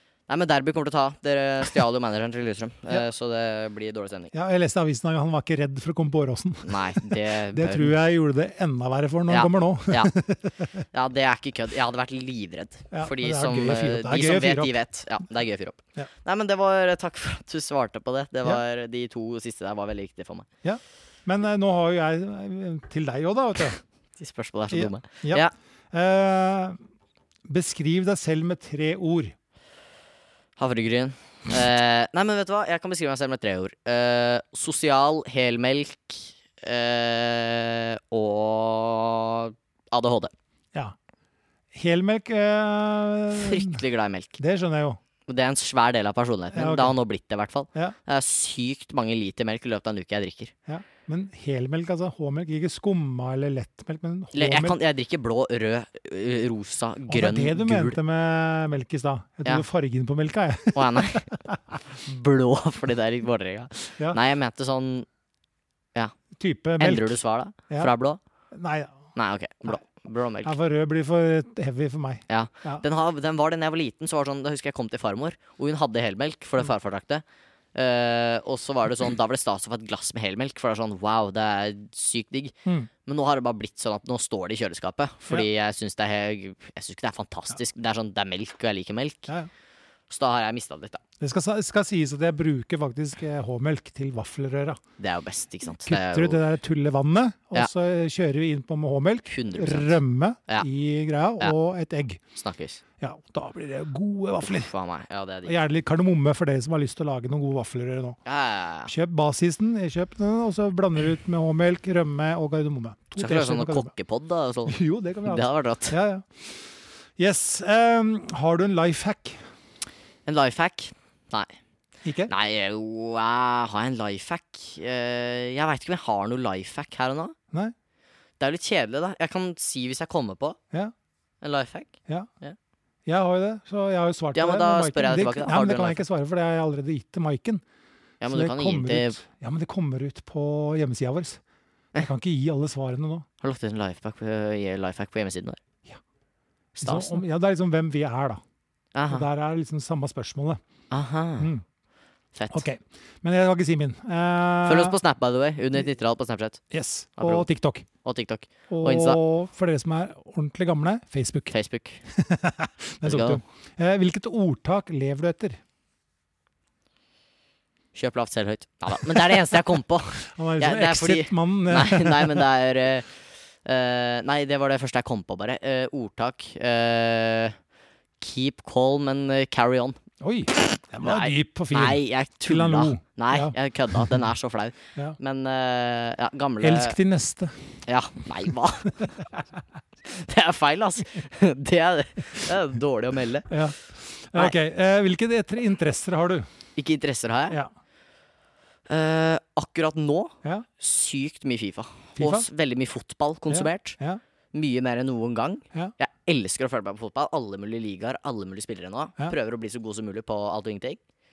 Nei, men Derby kommer til å ta. av. Dere stjal jo manageren til Lillestrøm, eh, så det blir dårlig stemning. ja, jeg leste i avisen at han var ikke redd for å komme på Åråsen. Nei, det Det tror jeg gjorde det enda verre for han når Ja. han kommer nå. Ja. ja, det er ikke kødd. Jeg hadde vært livredd. Ja, Fordi men det er som, eh, gøy å fyre opp. Det de er gøy som å fyre vet, opp. de vet. Ja, det er gøy å fyre opp. Ja. Nei, men det var eh, Takk for at du svarte på det. Det Ja. var eh, De to siste der var veldig viktige for meg. Men eh, nå har jo jeg eh, til deg òg, da. vet De spørsmålene er Ja. så dumme. du. Ja. Ja. Eh, beskriv deg selv med tre ord. Havregryn. Eh, nei, men vet du hva? Jeg kan beskrive meg selv med tre ord. Eh, sosial, helmelk eh, og ADHD. Ja. Helmelk eh, Fryktelig glad i melk. Det skjønner jeg jo. Og Det er en svær del av personligheten min. Ja, ok. Det har nå blitt det, i hvert fall. Ja. Det er sykt mange liter melk i løpet av en uke jeg drikker. Ja. Men helmelk, altså H-melk, ikke skumma eller lettmelk, men Eller, jeg, H-melk. kan, jeg drikker blå, rød, ø, rosa, Å, grønn, Det var det du gul mente med melk i stad. Jeg Ja. trodde fargen på melka, jeg. Å, nei, nei. Blå fordi det er i Vålerenga. Ja. Nei, jeg mente sånn Type melk. Endrer du svar, da? Ja. Fra blå? Nei, Nei, OK. Blå. Blå melk. ja, for rød blir for heavy for meg. Den, har, den var det da jeg var liten. Så var det sånn, Da husker jeg kom til farmor, og hun hadde helmelk Mm. fordi farfar drakk det. Eh, og så var det sånn, da var det stas å få et glass med helmelk, for det er sånn wow, det er sykt digg. Mm. Men nå har det bare blitt sånn at nå står det i kjøleskapet. Fordi jeg syns det, er he- jeg synes ikke det er fantastisk. Det er sånn, det er melk, og jeg liker melk. Ja, ja. Så da har jeg mista det litt, da. Det skal, sa- skal sies at jeg bruker faktisk eh, H-melk til vaffelrøra. Det er jo best, ikke sant. Det er Kutter jo ut det der tullevannet, og Ja. så eh, kjører vi inn på med H-melk. 100 Rømme Ja. i greia, Ja. og et egg. Snakkes. Ja, da blir det gode vafler. Faen meg. Ja, det er Og digg. Gjerne litt kardemomme for dere som har lyst til å lage noen gode vaffelrøre nå. Ja, ja, ja. Kjøp basisen, eh, kjøp den, og så blander du ut med H-melk, rømme og kardemomme. To Skal ikke lage teskjeer sånn med kardemomme. kokkepod, da? og Sånn. Jo, det kan Det vi ha. hadde vært rått. Ja, ja. Yes. ehm, har du en life hack? En life hack? Nei. Ikke? Nei, jo, jeg har jeg en life hack? Eh, Jeg veit ikke om jeg har noe life hack her og nå. Nei. Det er jo litt kjedelig, da. Jeg kan si hvis jeg kommer på Ja. en life hack. Jeg har jo det, så jeg har jo svart Ja, på men det. da spør jeg med Maiken. det, tilbake, da. Nei, Har men du det en kan jeg life ikke svare for, det har jeg allerede gitt til Maiken. Ja, Så men du det kan gi den kommer til ut. Ja, men det kommer ut på hjemmesida vår. Jeg kan ikke gi alle svarene nå. Har du lagt ut en life hack på, life hack på hjemmesiden vår? Ja. Stas. Så om, ja, det er liksom hvem vi er, da. Og Aha. der er liksom samme spørsmålet. Aha. Mm. Fett. Ok, Men jeg skal ikke si min. Eh, Følg oss på Snap, by the way. Under 90-tall på Snapchat Yes, Apropos. Og TikTok. og TikTok. Og, Insta. for dere som er ordentlig gamle, Facebook. Facebook. Den tok skal- du. Eh, hvilket ordtak lever du etter? Kjøp lavt, selg høyt. Neida, Men det er det eneste jeg kom på. Han er Ja, liksom det er fordi- Exit-mannen. eh. Nei, nei men det er eh, eh, Nei, det var det første jeg kom på, bare. Eh, ordtak. eh, keep calm and eh, carry on. Oi! Den var Nei. dyp og fin. Nei, jeg Til han tulla. lo. Nei, Ja. jeg kødda. Den er så flau. Ja. Men eh, ja, gamle Elsk din neste. Ja, nei, hva? Det er feil, altså. Det er, det er dårlig å melde. Ja. Nei. Ok, eh, Hvilke etter- interesser har du? Ikke interesser har jeg. Ja. Eh, akkurat nå Ja. sykt mye Fifa. FIFA? Og s- veldig mye fotball konsumert. ja. Mye mer enn noen gang. Ja. Jeg elsker å følge meg på fotball. Alle mulige ligaer, alle mulige spillere nå. Ja. Prøver å bli så god som mulig på alt og ingenting.